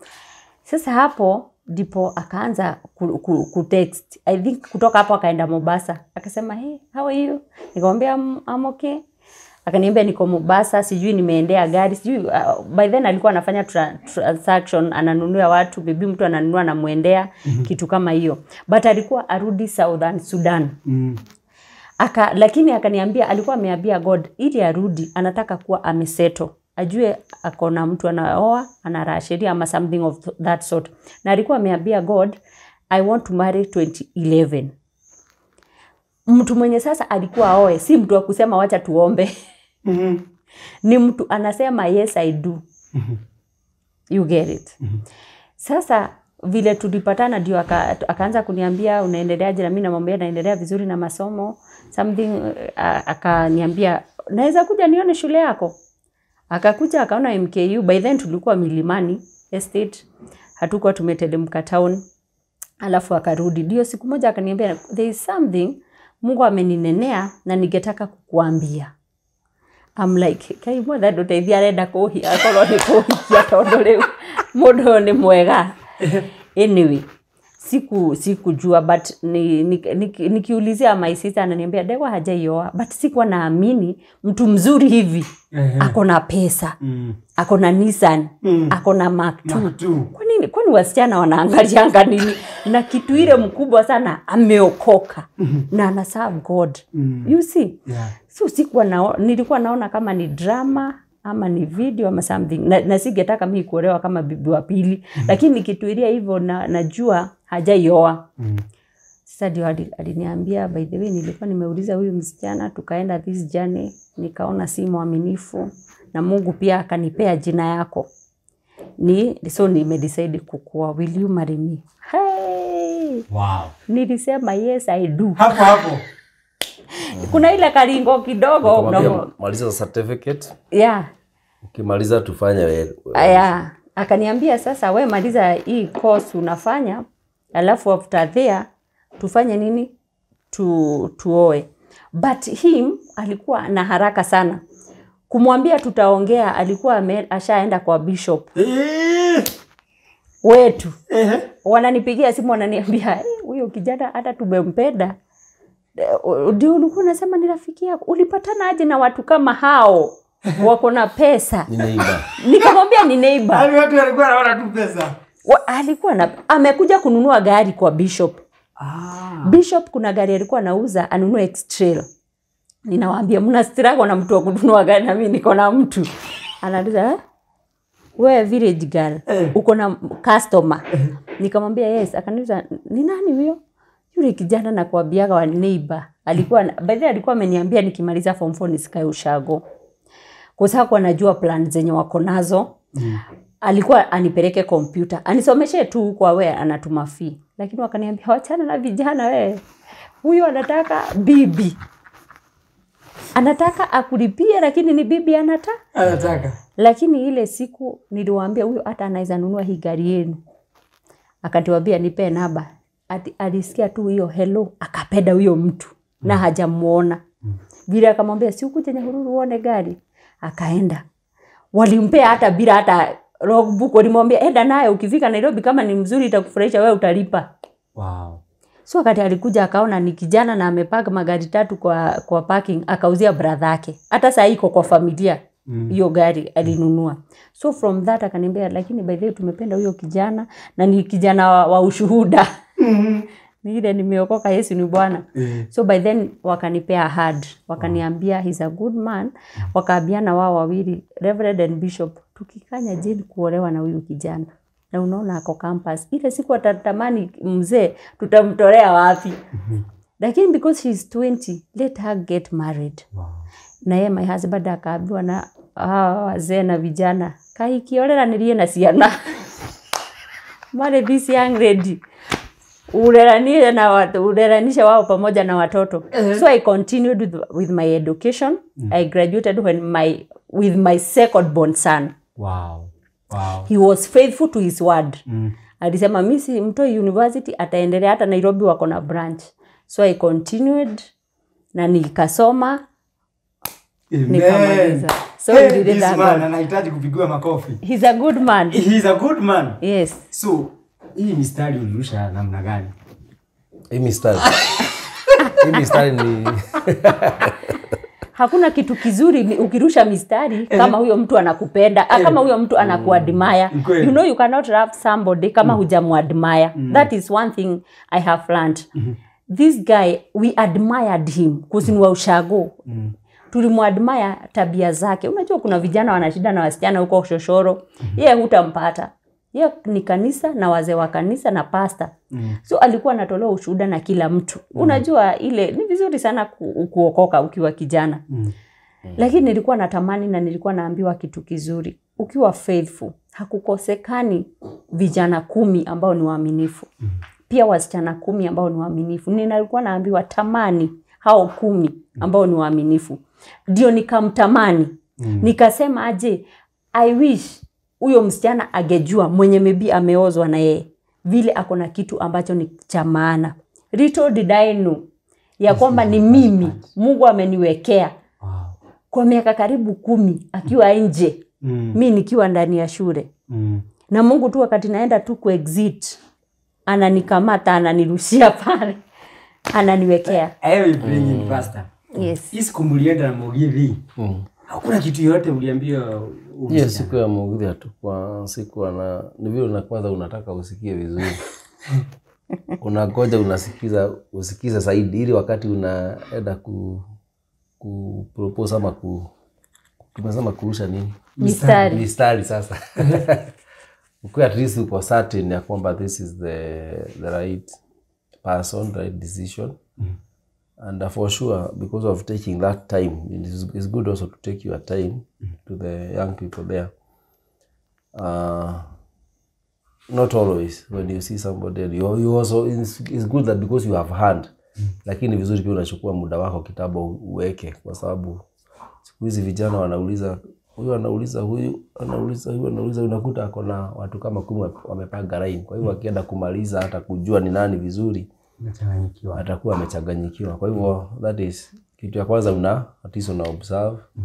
Sasa hapo ndipo akaanza ku, ku, ku text. I think kutoka hapo akaenda Mombasa. Akasema hey, how are you? Nikamwambia I'm, I'm okay akaniambia niko Mombasa sijui nimeendea gari sijui uh, by then alikuwa anafanya tra transaction ananunua watu bibi mtu ananunua anamwendea mm-hmm. kitu kama hiyo but alikuwa arudi Southern Sudan Mm. -hmm. aka lakini akaniambia alikuwa ameambia God ili arudi anataka kuwa ameseto ajue ako na mtu anaoa anarashiria ama something of that sort na alikuwa ameambia God I want to marry 2011 mtu mwenye sasa alikuwa aoe si mtu wa kusema wacha tuombe ni mtu anasema yes i do. You get it. Sasa vile tulipatana ndio aka, akaanza kuniambia unaendeleaje? Na mimi namwambia naendelea vizuri na masomo. Something uh, akaniambia naweza kuja nione shule yako? Akakuja akaona MKU by then tulikuwa milimani estate. Hatukuwa tumetelemka town. Alafu akarudi. Ndio siku moja akaniambia there is something Mungu ameninenea na ningetaka kukuambia I'm like kai mwatha nduteithia arenda kuhia akorwo ni kuhikia tondu riu mundu uyu ni mwega. Anyway siku sikujua but ni, ni, ni, ni my sister ananiambia dewa hajaioa. But sikuwa naamini mtu mzuri hivi ako na pesa mm. ako na Nissan mm. ako na Mark 2 kwa nini kwani wasichana wanaangalianga nini? Na kitu ile mkubwa sana ameokoka. Na ana serve God. You see? Yeah. so sikuwa nao, nilikuwa naona kama ni drama ama ni video ama something na, na singetaka mimi kuolewa kama bibi wa pili mm. lakini nikituiria hivyo na, najua hajaioa mm. sasa ndio aliniambia by the way nilikuwa nimeuliza huyu msichana tukaenda this journey nikaona si mwaminifu na Mungu pia akanipea jina yako ni so nimedecide kukua will you marry me hey! Wow. nilisema yes I do Hapo hapo. kuna ile karingo kidogo maliza certificate. Yeah. Ukimaliza tufanye we- Yeah. akaniambia sasa we maliza hii course unafanya alafu after there tufanye nini? Tu, tuoe. But him alikuwa na haraka sana. Kumwambia tutaongea alikuwa ashaenda kwa bishop. Eh, wetu. -huh. wananipigia simu wananiambia "Eh, huyo kijana hata tumempenda ndio ulikuwa unasema ni rafiki yako? Ulipatana aje na watu kama hao? Wako na pesa? Nikamwambia ni neighbor. Hadi watu walikuwa wanaona tu pesa. Wa, alikuwa na amekuja kununua gari kwa bishop. Ah. bishop kuna gari alikuwa anauza anunue extrail ninawaambia mna struggle na mtu wa kununua gari na mimi niko na mtu. Anauliza eh? we village girl Eh. uko na customer? Nikamwambia yes. Akaniuliza ni nani huyo yule kijana nakwambiaga wa neighbor alikuwa by the way alikuwa ameniambia nikimaliza form 4 nisikae ushago. Kwa sababu anajua plan zenye wako nazo. Mm. alikuwa anipeleke kompyuta anisomeshe tu kwa we anatuma fee. Lakini wakaniambia wachana na vijana we. Huyo anataka bibi. Anataka akulipie lakini ni bibi anata. Anataka. lakini ile siku niliwaambia huyo hata anaweza nunua hii gari yenu. Akatiwambia nipe namba Ati, alisikia tu hiyo hello akapenda huyo mtu na hajamuona. Vile akamwambia si ukuje Nyahururu uone gari? Akaenda. Walimpea hata bila hata logbook walimwambia enda naye ukifika Nairobi kama ni mzuri itakufurahisha wewe utalipa. Wow. so wakati alikuja akaona ni kijana na amepaka magari tatu kwa kwa parking akauzia brother yake. Hata saa iko kwa familia hiyo mm. gari alinunua. So from that akaniambia lakini by the way tumependa huyo kijana na ni kijana wa, wa ushuhuda ni ile nimeokoka Yesu ni Bwana. Mm. so by then wakanipea ahadi. Wakaniambia he's a good man. Wakaambiana wao wawili Reverend and Bishop tukikanya jeni kuolewa na huyu kijana. Na unaona ako campus. Ile siku atatamani mzee tutamtolea wapi? Lakini because she's 20 let her get married. Wow. na yeye my husband akaambiwa na hawa wazee na vijana kaikioleranirie na siana. Marry this young lady ureranie na watu, ureranishe wao pamoja na watoto so i continued with, with my education i graduated when my with my second born son Wow. Wow. he was faithful to his word Mm. alisema mi si mtoi university ataendelea hata nairobi wako na branch so i continued na nikasoma nikamaliza so Hey, we did God. anahitaji kupigiwa makofi. he's a good man he's a good man. yes So, hii mistari ulirusha namna gani? hii mistari. Hii mistari ni hakuna kitu kizuri ukirusha mistari kama huyo mtu anakupenda ah, kama huyo mtu anakuadmire. Kweli. you know you cannot love somebody kama hujamuadmire. That is one thing i have learned. This guy we admired him kusinua ushago. Tulimwadmire tabia zake. Unajua kuna vijana wanashida na wasichana huko shoshoro. Yeye hutampata ye ni kanisa na wazee wa kanisa na pasta mm. so alikuwa anatolewa ushuhuda na kila mtu mm. unajua ile ni vizuri sana ku, kuokoka ukiwa kijana mm. lakini nilikuwa natamani na nilikuwa naambiwa kitu kizuri ukiwa faithful hakukosekani vijana kumi ambao ni waaminifu mm. pia wasichana kumi ambao ni waaminifu ninalikuwa naambiwa tamani hao kumi ambao ni waaminifu ndio nikamtamani mm. nikasema aje i wish huyo msichana agejua mwenye mibi ameozwa na yeye. Vile ako na kitu ambacho ni cha maana. Little did I know ya kwamba ni mimi. mungu ameniwekea. Kwa miaka karibu kumi akiwa nje. Mm. mi nikiwa ndani ya shule. Mm. na mungu tu wakati naenda tu kuexit ananikamata ananirushia pale. Ananiwekea. I will bring in pastor. yes. Siku na mogivi Mm. Hakuna kitu yoyote uliambia hiyo msichana? siku ya mugithi hatukuwa siku ana ni vile na kwanza unataka usikie vizuri. Unakoja unasikiza usikize zaidi ili wakati unaenda ku, ku propose ama ku tumesema kurusha nini? Mistari. Mistari sasa. Ukuwe at least uko certain ya kwamba this is the, the right person right decision and uh, for sure because of taking that time it is it's good also to take your time to the young people there. Uh, not always when you see somebody and you, you also it's, it's good that because you have hand lakini vizuri pia unachukua muda wako kitabu uweke kwa sababu siku hizi vijana wanauliza huyu anauliza huyu anauliza huyu anauliza unakuta ako na watu kama kumi wamepanga line. Kwa hiyo akienda kumaliza hata kujua ni nani vizuri Umechanganyikiwa. atakuwa amechanganyikiwa. Kwa hivyo that is kitu ya kwanza una at least una observe.